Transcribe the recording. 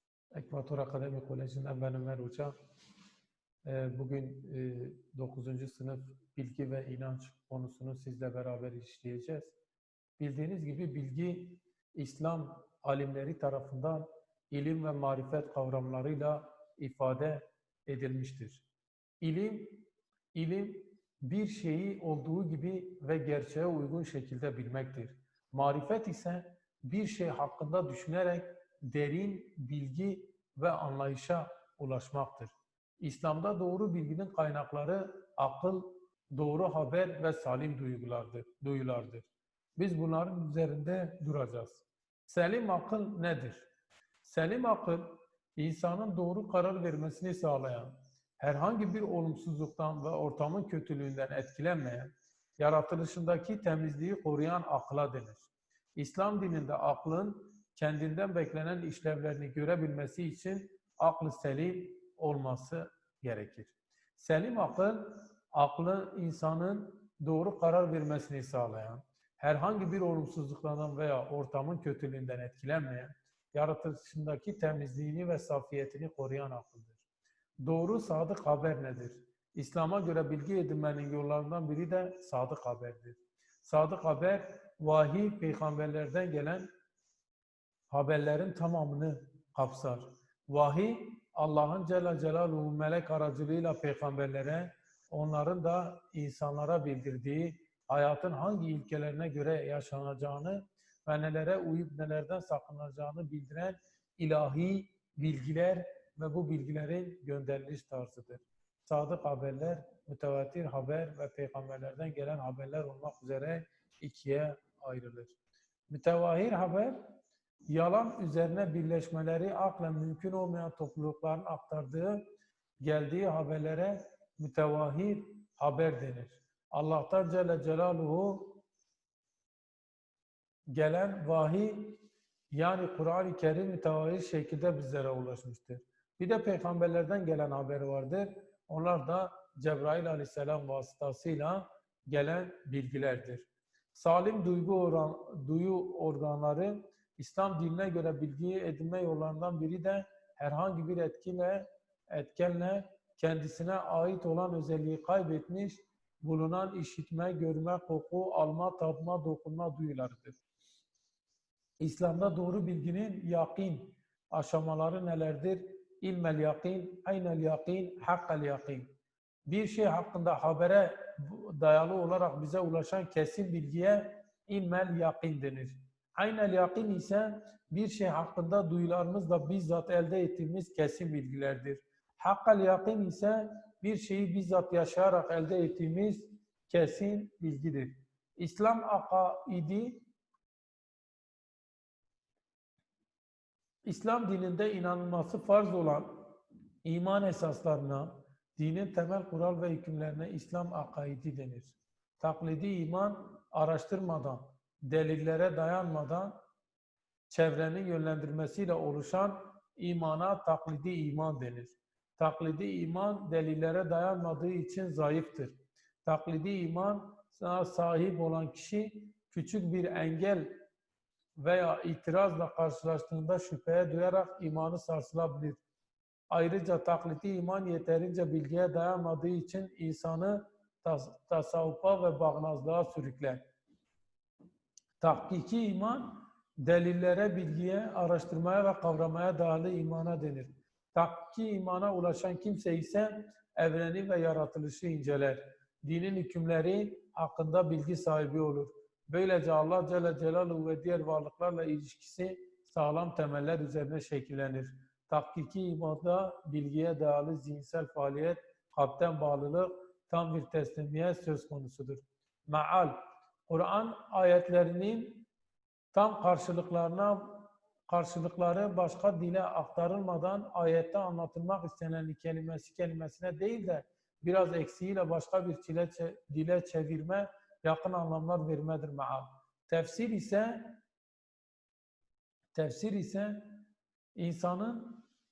Ekvator Akademi Koleji'nden ben Ömer Uça. Ee, Bugün 9. sınıf bilgi ve inanç konusunu sizle beraber işleyeceğiz. Bildiğiniz gibi bilgi İslam alimleri tarafından ilim ve marifet kavramlarıyla ifade edilmiştir. İlim, ilim bir şeyi olduğu gibi ve gerçeğe uygun şekilde bilmektir. Marifet ise bir şey hakkında düşünerek derin bilgi ve anlayışa ulaşmaktır. İslam'da doğru bilginin kaynakları akıl, doğru haber ve salim duygulardır. duyulardır. Biz bunların üzerinde duracağız. Selim akıl nedir? Selim akıl, insanın doğru karar vermesini sağlayan, herhangi bir olumsuzluktan ve ortamın kötülüğünden etkilenmeyen, yaratılışındaki temizliği koruyan akla denir. İslam dininde aklın kendinden beklenen işlevlerini görebilmesi için aklı selim olması gerekir. Selim akıl, aklı insanın doğru karar vermesini sağlayan, herhangi bir olumsuzluklardan veya ortamın kötülüğünden etkilenmeyen, yaratılışındaki temizliğini ve safiyetini koruyan akıldır. Doğru sadık haber nedir? İslam'a göre bilgi edinmenin yollarından biri de sadık haberdir. Sadık haber, vahiy peygamberlerden gelen haberlerin tamamını kapsar. Vahiy, Allah'ın Celle Celaluhu melek aracılığıyla peygamberlere, onların da insanlara bildirdiği hayatın hangi ilkelerine göre yaşanacağını ve nelere uyup nelerden sakınacağını bildiren ilahi bilgiler ve bu bilgilerin gönderiliş tarzıdır. Sadık haberler, mütevatir haber ve peygamberlerden gelen haberler olmak üzere ikiye ayrılır. Mütevahir haber, yalan üzerine birleşmeleri akla mümkün olmayan toplulukların aktardığı, geldiği haberlere mütevahir haber denir. Allah'tan Celle Celaluhu gelen vahiy yani Kur'an-ı Kerim mütevahir şekilde bizlere ulaşmıştır. Bir de peygamberlerden gelen haber vardır. Onlar da Cebrail aleyhisselam vasıtasıyla gelen bilgilerdir. Salim duygu oran, duyu organları İslam dinine göre bilgiyi edinme yollarından biri de herhangi bir etkiyle, etkenle kendisine ait olan özelliği kaybetmiş, bulunan işitme, görme, koku, alma, tatma, dokunma duyularıdır. İslam'da doğru bilginin yakin aşamaları nelerdir? İlmel yakin, aynel yakin, hakkal yakin. Bir şey hakkında habere dayalı olarak bize ulaşan kesin bilgiye ilmel yakin denir. Aynel yakin ise bir şey hakkında duyularımızla bizzat elde ettiğimiz kesin bilgilerdir. Hakkal yakin ise bir şeyi bizzat yaşayarak elde ettiğimiz kesin bilgidir. İslam akaidi İslam dininde inanılması farz olan iman esaslarına, dinin temel kural ve hükümlerine İslam akaidi denir. Taklidi iman araştırmadan, delillere dayanmadan çevrenin yönlendirmesiyle oluşan imana taklidi iman denir. Taklidi iman delillere dayanmadığı için zayıftır. Taklidi iman sahip olan kişi küçük bir engel veya itirazla karşılaştığında şüpheye duyarak imanı sarsılabilir. Ayrıca taklidi iman yeterince bilgiye dayanmadığı için insanı tas tasavvufa ve bağnazlığa sürükler. Tahkiki iman, delillere, bilgiye, araştırmaya ve kavramaya dayalı imana denir. Tahkiki imana ulaşan kimse ise evreni ve yaratılışı inceler. Dinin hükümleri hakkında bilgi sahibi olur. Böylece Allah Celle Celaluhu ve diğer varlıklarla ilişkisi sağlam temeller üzerine şekillenir. Tahkiki imanda bilgiye dayalı zihinsel faaliyet, kalpten bağlılık, tam bir teslimiyet söz konusudur. Maal, Kur'an ayetlerinin tam karşılıklarına karşılıkları başka dile aktarılmadan ayette anlatılmak istenen kelimesi kelimesine değil de biraz eksiğiyle başka bir dile, dile çevirme, yakın anlamlar vermedir maal. Tefsir ise tefsir ise insanın